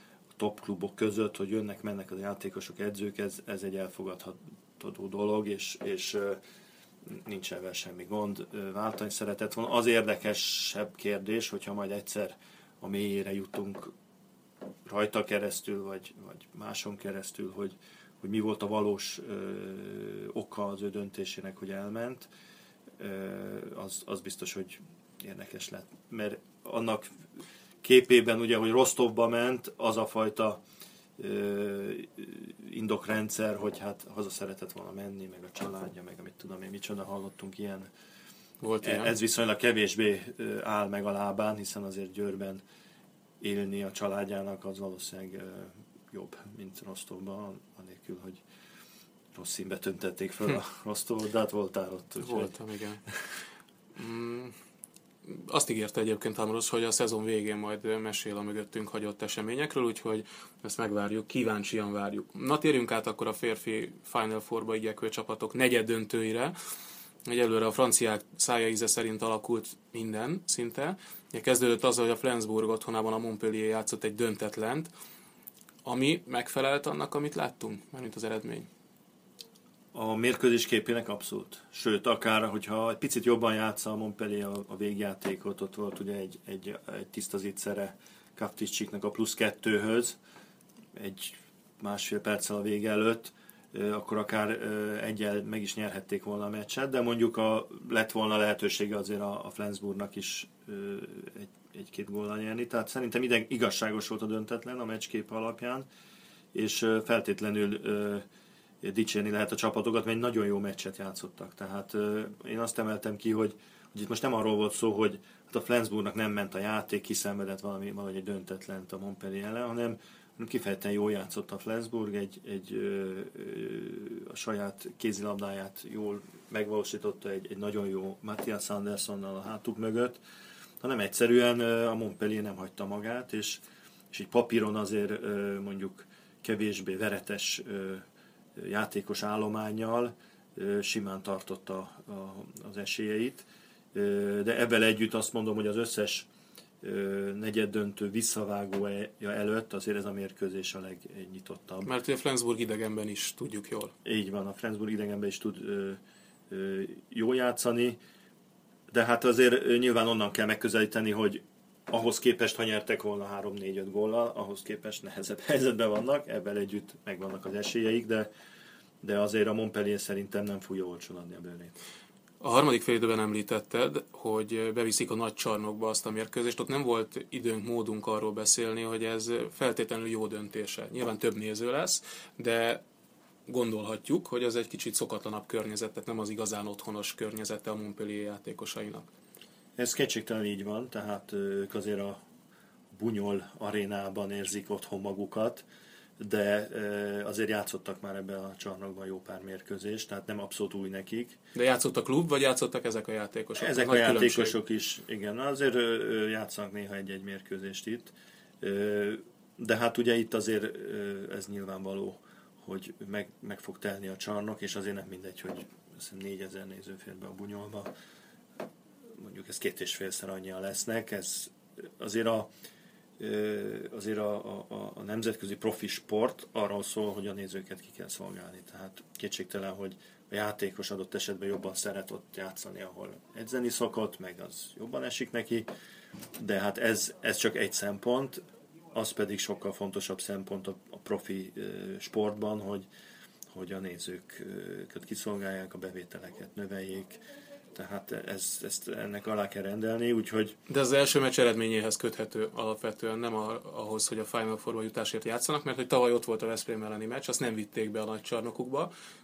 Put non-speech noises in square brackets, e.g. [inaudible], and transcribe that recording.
a top klubok között, hogy jönnek, mennek az játékosok, edzők, ez, ez egy elfogadható dolog, és, és ö, nincs ebben semmi gond, Ö, váltani szeretett volna. Az érdekesebb kérdés, hogyha majd egyszer a mélyére jutunk rajta keresztül, vagy, vagy máson keresztül, hogy, hogy mi volt a valós ö, oka az ő döntésének, hogy elment, ö, az, az biztos, hogy érdekes lett. Mert annak képében, ugye, hogy Rostovba ment, az a fajta ö, indokrendszer, hogy hát haza szeretett volna menni, meg a családja, meg amit tudom én, micsoda hallottunk ilyen. Volt ilyen? E- Ez viszonylag kevésbé ö, áll meg a lábán, hiszen azért Győrben élni a családjának az valószínűleg ö, jobb, mint Rostovban, anélkül, hogy rossz színbe Hm. tüntették fel a Rostovot, de hát voltál ott. úgyhogy- Voltam, igen. Mm, Azt ígérte egyébként Hamaros, hogy a szezon végén majd mesél a mögöttünk hagyott eseményekről, úgyhogy ezt megvárjuk, kíváncsian várjuk. Na térjünk át akkor a férfi Final Four-ba igyekvő csapatok negyed döntőire. Egyelőre a franciák szája íze szerint alakult minden szinte. Ugye kezdődött azzal, hogy a Flensburg otthonában a Montpellier játszott egy döntetlent, ami megfelelt annak, amit láttunk, mármint az eredmény. A mérkőzés képének abszolút. Sőt, akár, hogyha egy picit jobban játsza a Montpellier a, a végjátékot, ott volt ugye egy, egy, egy tiszta zicsere Kapticsiknak a plusz kettőhöz, egy másfél perccel a vége előtt, ö, akkor akár ö, egyel meg is nyerhették volna a meccset, de mondjuk a, lett volna lehetősége azért a, a Flensburgnak is ö, egy, egy-két góllal nyerni. Tehát szerintem ide igazságos volt a döntetlen a meccskép alapján, és ö, feltétlenül ö, dicsérni lehet a csapatokat, mert egy nagyon jó meccset játszottak. Tehát ö, én azt emeltem ki, hogy, hogy itt most nem arról volt szó, hogy hát a Flensburgnak nem ment a játék, kiszenvedett valami, valahogy egy döntetlent a Montpellier ellen, hanem hanem kifejezetten jól játszott a Flensburg, egy, egy ö, ö, a saját kézilabdáját jól megvalósította egy, egy nagyon jó Matthias Andersonnal a hátuk mögött, hanem egyszerűen ö, a Montpellier nem hagyta magát, és, és egy papíron azért ö, mondjuk kevésbé veretes ö, játékos állományjal ö, simán tartotta a, az esélyeit, Ö, de ebben együtt azt mondom, hogy az összes ö, negyed döntő visszavágója előtt azért ez a mérkőzés a legnyitottabb. Mert ugye Flensburg idegenben is tudjuk jól. Így van, a Flensburg idegenben is tud ö, ö, jól játszani, de hát azért ö, nyilván onnan kell megközelíteni, hogy ahhoz képest, ha nyertek volna 3-4-5 góllal, ahhoz képest nehezebb [laughs] helyzetben vannak, ebben együtt megvannak az esélyeik, de, de azért a Montpellier szerintem nem fogja olcsón adni a bőrét. A harmadik fél időben említetted, hogy beviszik a nagy csarnokba azt a mérkőzést. Ott nem volt időnk, módunk arról beszélni, hogy ez feltétlenül jó döntése. Nyilván több néző lesz, de gondolhatjuk, hogy az egy kicsit szokatlanabb környezet, tehát nem az igazán otthonos környezete a Montpellier játékosainak. Ez kétségtelen így van, tehát ö, ők azért a bunyol arénában érzik otthon magukat, de ö, azért játszottak már ebben a csarnokban jó pár mérkőzést, tehát nem abszolút új nekik. De játszott a klub, vagy játszottak ezek a játékosok? Ezek a Nagy különbség. játékosok is, igen, azért ö, ö, játszanak néha egy-egy mérkőzést itt, Ö, de hát ugye itt azért ö, ez nyilvánvaló, hogy meg, meg fog telni a csarnok, és azért nem mindegy, hogy azt hiszem 4000 néző fér be a bunyolba, mondjuk ez két és félszer annyian lesznek, ez azért a ö, azért a, a, a- a nemzetközi profi sport arról szól, hogy a nézőket ki kell szolgálni. Tehát kétségtelen, hogy a játékos adott esetben jobban szeret ott játszani, ahol edzeni szokott, meg az jobban esik neki, de hát ez, ez csak egy szempont, az pedig sokkal fontosabb szempont a, a profi ö, sportban, hogy, hogy a nézőket kiszolgálják, a bevételeket növeljék, tehát ez, ezt ennek alá kell rendelni, úgyhogy De az első meccs eredményéhez köthető alapvetően, nem a, ahhoz, hogy a Final Four-ba jutásért játszanak, mert hogy tavaly ott volt a Veszprém elleni meccs, azt nem vitték be a nagy csarnokukba,